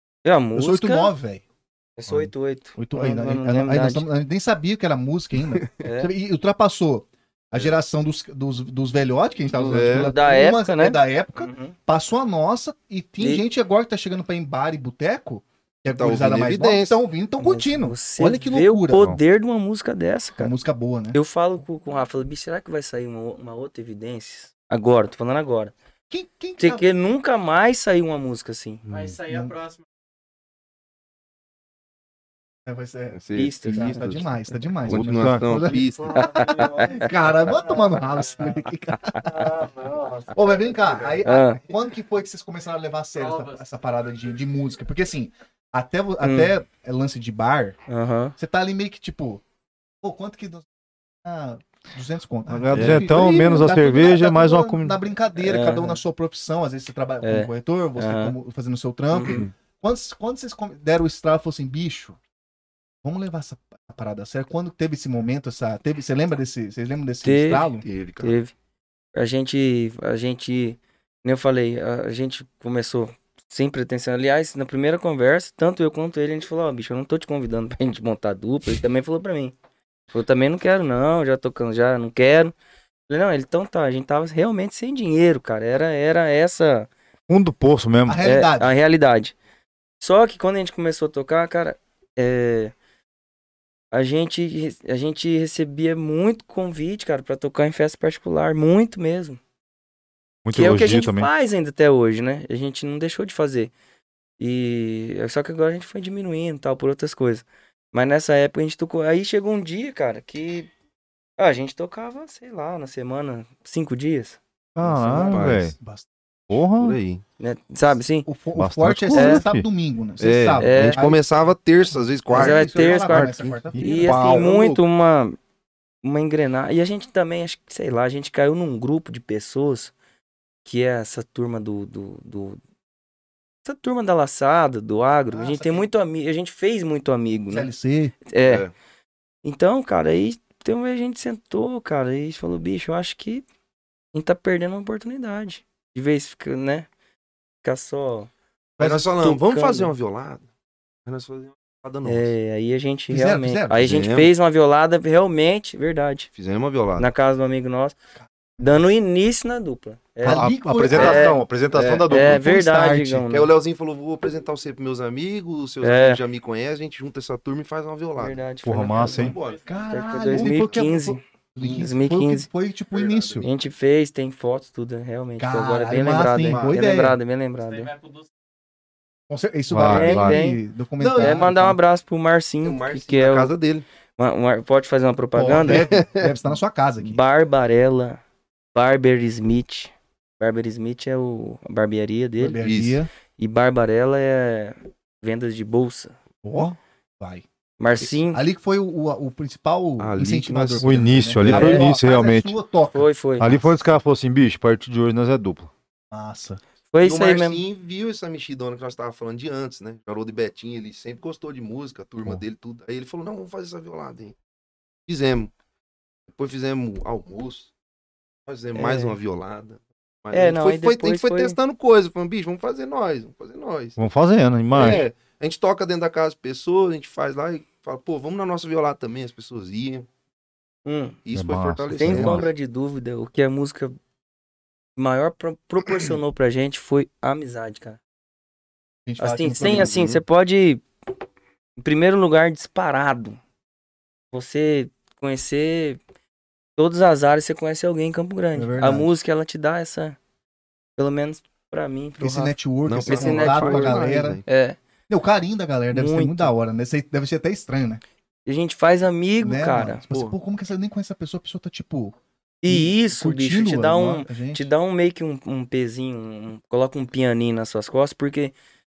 É a Eu música. sou 89, velho. Eu sou 88. Oito- Eu Aí, não- aí- eu não aí- lembro aí a nós idade. tamo- a gente nem sabia que era música ainda. É. Sabe? E ultrapassou a geração dos, dos, dos velhotes que a gente tava usando. É. Ela- Da uma- época, é né? Da época, Uhum. passou a nossa. E tem E- gente agora que tá chegando pra ir em bar e boteco, que é Tá gurizada ouvindo mais nova, que Evidência. estão ouvindo, Tá estão curtindo. Você Olha que vê loucura, o poder de uma música dessa, É cara. música boa, né? Eu falo com, com o Rafa, falo, bicho, será que vai sair uma, o- uma outra evidência? Agora, tô falando agora. Quem, quem que tá- Porque nunca mais saiu uma música assim. Vai sair a Não. próxima. É, vai ser- Esse- Listas, esse- Tá, listas. tá demais, tá demais. Continuação, Olha- pista. Cara, vai tomando ralo isso daqui, cara. Ô, mas vem cá, aí, Ah, Quando que foi que vocês começaram a levar a sério Provas. essa, essa parada de, de música? Porque assim, até, Hum. vo- até é, lance de bar, Ah, aham. você tá ali meio que tipo, pô, quanto que. do- Ah, 200 conto. Vai ganhar tá 200, tudo- menos a tudo- cerveja, tudo mais uma na- comi- Na brincadeira, É. cada um na sua profissão, às vezes você trabalha É. como corretor, você Aham. como, fazendo seu trampo. Uhum. Quando, quando vocês com- deram o estralo e falaram assim, bicho, vamos levar essa pa- parada a sério? Quando teve esse momento, essa. Teve, você lembra desse. Vocês lembram desse Teve. estralo? É, Teve, cara. Teve. A gente, a gente, nem eu falei, a, a gente começou sem pretensão. Aliás, na primeira conversa, tanto eu quanto ele, a gente falou, ó, bicho, eu não tô te convidando pra gente montar dupla. Ele também falou pra mim. Eu também não quero, não, já tô, can- já não quero. Eu Falei, não, ele, então tá, a gente tava realmente sem dinheiro, cara. Era, era essa Fundo Um do poço mesmo. A realidade. é, a realidade. Só que quando a gente começou a tocar, cara, é, a gente, re- a gente recebia muito convite, cara, pra tocar em festa particular, muito mesmo. Muito que é o que a elogio gente também. faz ainda até hoje, né? A gente não deixou de fazer. E só que agora a gente foi diminuindo e tal por outras coisas. Mas nessa época a gente tocou. Aí chegou um dia, cara, que ah, a gente tocava, sei lá, na semana, cinco dias, Caralho, Rapaz. Ah, velho. Bastante. Por Porra. aí. né? Sabe, sim. O, fo- o Bastante forte é coisa, sexta, né, sábado e filho? domingo, né? Sexta, É, sábado. a gente Aí- começava terça, às vezes Mas quarta. é isso eu ia terça, falar, quarta. nessa quarta-feira. E Pau, assim, ô muito louco. uma uma engrenagem. E a gente também, acho que, sei lá, a gente caiu num grupo de pessoas que é essa turma do. do, do- essa turma da laçada, do agro. Ah, a gente saquei. tem muito amigo. A gente fez muito amigo, né? CLC. É. É. Então, cara, aí tem uma vez a gente sentou, cara, e falou, bicho, eu acho que a gente tá perdendo uma oportunidade. De vez, fica, né? Ficar só. Aí nós falamos, vamos tocando. fazer uma violada? Aí nós fazemos uma violada nossa. É, aí a gente Fizeram, realmente. fizeram? aí a gente Fizemos. fez uma violada realmente, verdade. Fizemos uma violada. Na casa do amigo nosso. Dando início na dupla. É, Fala, A- Ali a foi- apresentação, a apresentação da dupla. é foi um start. verdade, Igão. Que né? aí o Leozinho falou: vou apresentar você pros meus amigos, seus É. amigos já me conhecem, a gente junta essa turma e faz uma violada. Verdade. Porra, foi na massa, casa hein? Depois, Caralho, Cerca de foi o que- 2015. foi- 2015. Foi, o 2015. que foi, tipo o Verdade. início. do- A gente fez, tem fotos, tudo, né? realmente. Foi agora Caralho, bem massa, lembrado, hein? hein? Boa Bem ideia. lembrado, bem isso lembrado. daí hein? vai pro doce. Com cer- Isso Vai, vai, vai. vai. documentar. É mandar um abraço pro Tem Marcinho, o Márcio que, que é na o casa dele. Ma- ma- Pode fazer uma propaganda? Deve, deve estar na sua casa aqui. Barbarella, Barber Smith. Barber Smith é o, a barbearia dele. Barbearia. E Barbarella é vendas de bolsa. Ó, vai. Marcinho, Ali que foi o, o, o principal Ali incentivador. que nós- O início, ali Cara, foi o ó, início, a casa é realmente. sua, toca. foi, foi. Ali foi onde os caras falaram assim, bicho, a partir de hoje nós é dupla. Massa. Foi e o É isso aí mesmo. Marcinho viu essa mexidona que nós estávamos falando de antes, né? O Haroldo e Betinho, ele sempre gostou de música, a turma Pô. dele, tudo. Aí ele falou, não, vamos fazer essa violada aí. Fizemos. Depois fizemos almoço. Nós fizemos É. mais uma violada. Mas É, a gente não, foi, aí foi, a gente depois foi, foi- testando coisa. Falando, bicho, vamos fazer nós, vamos fazer nós. Vamos fazendo, imagem. É, a gente toca dentro da casa das pessoas, a gente faz lá e fala, pô, vamos na nossa violada também, as pessoas iam. Hum, E isso É foi massa, fortalecendo. sem Sim, sombra de dúvida, o que a música maior pro- proporcionou pra gente foi a amizade, cara. A gente fala aqui Assim, no sem programa. assim, você pode, em primeiro lugar, disparado, você conhecer todos as áreas, você conhece alguém em Campo Grande. É verdade. a música, ela te dá essa, pelo menos pra mim, pro Esse Rafa. network, Não, esse esse contato com a network, né? galera. é né? É, Não, O carinho da galera deve ser Muito. muito da hora, né? Isso aí Deve ser até estranho, né? a gente faz amigo, Né, cara. mano? Tipo assim, pô. pô, como que você nem conhece a pessoa? A pessoa tá, tipo, E isso, bicho, te curtindo é dá a um, nota, gente. te dá um meio que um, um pezinho, um- coloca um pianinho nas suas costas, porque